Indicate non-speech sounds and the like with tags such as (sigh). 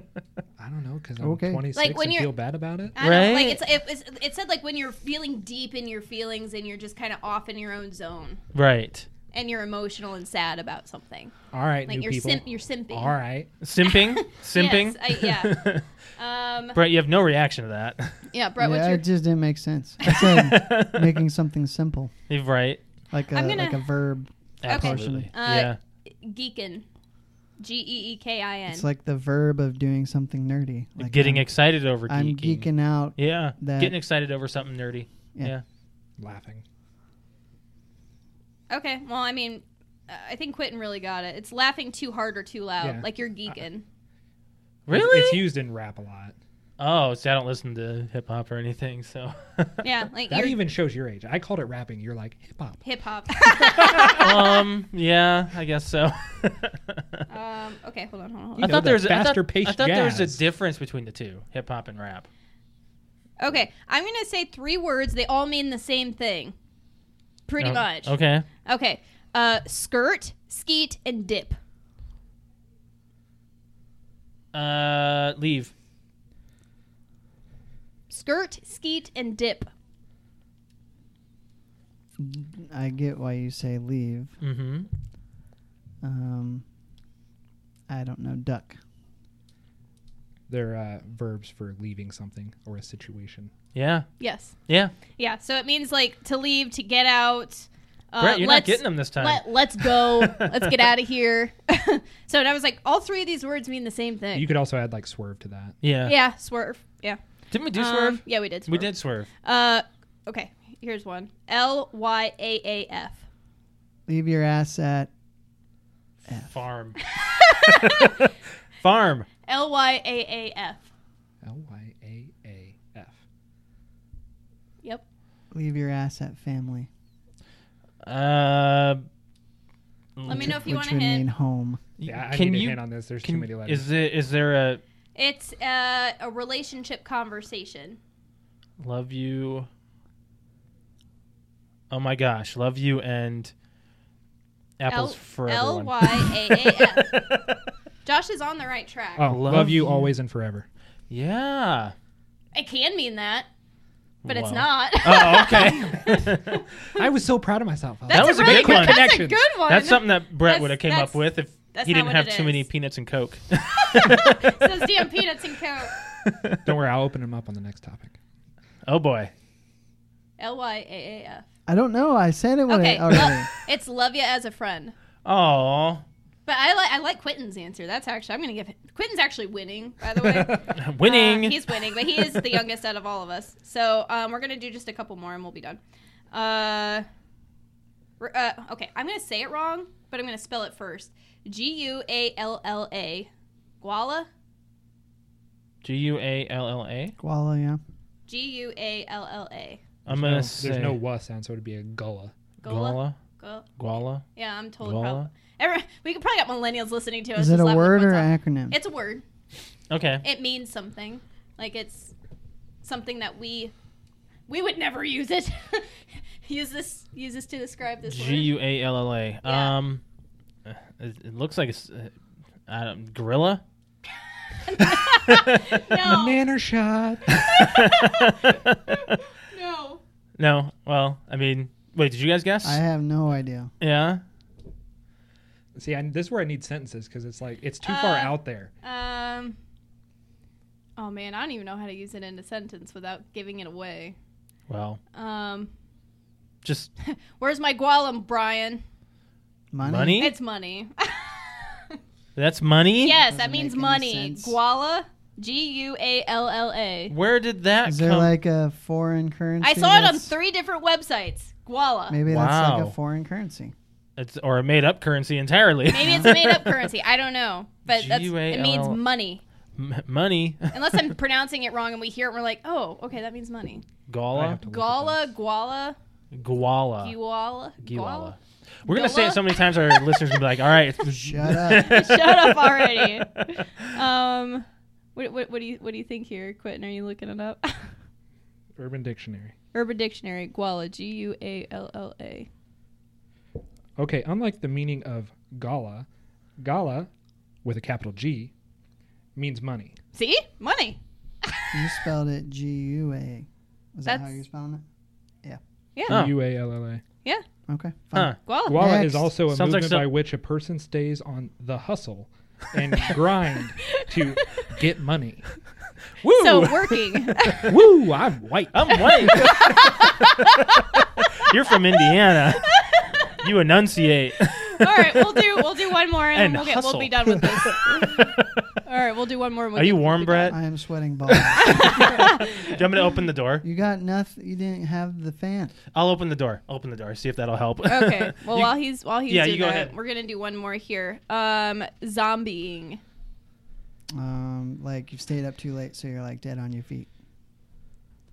I don't know because I'm Okay. 26 Like, when and you're- Uh, feel bad about it. I don't, like Right. it's it, it's it said like when you're feeling deep in your feelings and you're just kind of off in your own zone (laughs) right. and you're emotional and sad about something. All right, Like new you're people. simp, you're simping. All right, (laughs) Simping, simping. I- yeah. Um, (laughs) Brett, you have no reaction to that. yeah, Brett, yeah, it what's your? just didn't make sense. (laughs) I said making something simple, (laughs) You're right. like a I'm gonna- like a verb. Absolutely. Uh, yeah. Geekin. G e e k i n. It's like the verb of doing something nerdy. Like Getting I'm, excited over I'm geeking. geeking out. Yeah. that- Getting excited over something nerdy. Yeah. yeah. laughing. Okay, well, I mean, uh, I think Quentin really got it. It's laughing too hard or too loud. Yeah. Like you're geeking. Really? It's used in rap a lot. Oh, see, I don't listen to hip hop or anything, so. Yeah, like That even shows your age. I called it rapping. You're like hip hop. hip hop. (laughs) (laughs) um, yeah, I guess so. (laughs) (laughs) Oh. um, okay, hold on, hold on. Hold I You on. know, thought the there was I thought, faster-paced I thought there was a jazz. difference between the two, hip hop and rap. Okay, I'm gonna say three words. They all mean the same thing, pretty Oh, much. Okay. Okay. Uh, skirt, skeet, and dip. Uh, leave. Skirt, skeet, and dip. I get why you say leave. Mm-hmm. Um, I don't know. Duck. They're uh, verbs for leaving something or a situation. Yeah. Yes. Yeah. Yeah. So it means like to leave, to get out. Uh, Brett, you're not let's- getting them this time. Let, let's (laughs) go. let's get out of here. (laughs) so and I was like, all three of these words mean the same thing. You could also add like swerve to that. (laughs) yeah. yeah. Swerve. Yeah. Didn't we do Um, swerve? Yeah, we did. Swerve. We did swerve. Uh, okay. Here's one. L Y A A F. Leave your ass at. (laughs) Farm. Farm. L Y A A F. L Y A A F. Yep. Leave your ass at family. Uh, Let me know if you which want would to mean hit. home. Yeah, I can need you a hint on this. There's can- too many letters. Is it is there a It's uh, a relationship conversation. love you? Oh my gosh, love you and apples L- for L everyone. Y A A F. Josh is on the right track. oh, love love, you, you. always and forever. (laughs) yeah. It can mean that, but it's Wow. not. (laughs) Oh, (laughs) (laughs) okay. I was so proud of myself. That's was a a really big good one. That's a Connections. good one. (laughs) that's something that Brett That's- would have came that's- up with if that's he not didn't what have it too many is. peanuts and coke. It (laughs) says damn peanuts and coke. (laughs) Don't worry, I'll open them up on the next topic. (laughs) oh boy. L Y A A F. I don't know. I said it when Okay. I already. lo- it's love you as a friend. Uh, Oh, But I like I like Quentin's answer. That's actually I'm gonna give Quentin's actually winning. By the way, (laughs) winning. Uh, he's winning, but he is the youngest out of all of us. So um, we're gonna do just a couple more and we'll be done. Uh, r- uh, okay, I'm gonna say it wrong, but I'm gonna spell it first. G U A L L A, Guala. (laughs) G U A L L A. Guala, yeah. G U A L L A. I'm No, gonna say There's no wa sound, so it'd be a gulla. Gola. Guala. Go- Guala. Yeah, I'm totally. Prob- Guala. Every- we could probably got millennials listening to us. Is it just a laughing word their or butts an off. acronym? It's a word. Okay. It means something. Like it's something that we we would never use it. (laughs) use this use this to describe this G word. U A L L A. Yeah. Um, uh, it, it looks like it's uh, I don't- (laughs) gorilla. (laughs) No. Manner shot. (laughs) No. no. Well, I mean, wait. Did you guys guess? I have no idea. yeah. See, I, this is where I need sentences because it's like it's too far Uh, out there. Um Oh man, I don't even know how to use it in a sentence without giving it away. Well, Um just where's my gualum, Brian? Money. money. It's money. (laughs) That's money. yes, that Doesn't means make any money. sense. Guala, G U A L L A. Where did that Is come? there like a foreign currency? I saw it on that's- three different websites. Guala. Maybe that's like Wow. a foreign (laughs) currency. it's or a made up currency entirely. Maybe (laughs) it's a made up currency. I don't know. But that's, it means G-U-A-L-L. money. M- money. Unless I'm pronouncing it wrong and we hear it and we're like, oh, okay, that means money. I Gala. have to look at Gala, Guala, Guala. Guala, Uh, Guala. We're gonna say Guala? it so many times our listeners will be like, "All right, Shut (laughs) up. (laughs) Shut up already. Um, what, what, what do you what do you think here, Quentin? Are you looking it up? (laughs) this. Urban Dictionary. Urban Dictionary, Guala, G U A L L A. Okay, unlike the meaning of gala, gala with a capital G means money. See, money. You spelled it G U A. Was that how That's- you're spelling Yeah, Oh. U A L L A. it? Okay. Fine. Huh. Guala. Gala Next. is also a Sounds like movement so- by which a person stays on the hustle (laughs) and grind to get money. woo, So working. (laughs) (laughs) Woo, I'm white. I'm white." (laughs) You're from Indiana. You enunciate. (laughs) All right, we'll do we'll do one more and, (laughs) And we'll get we'll hustle. be done with this. (laughs) All right, we'll do one more. and we'll Are you get- warm, we'll be Brett? I am sweating balls. Do you want me to open the door? you got nothing. You didn't have the fan. I'll open the door. Open the door. See if that'll help. done. (laughs) Okay. Well, (laughs) You- while he's while he's Yeah, doing you go that, ahead. we're gonna do one more here. Um, zombieing. Um, like you've stayed up too late, so you're like dead on your feet.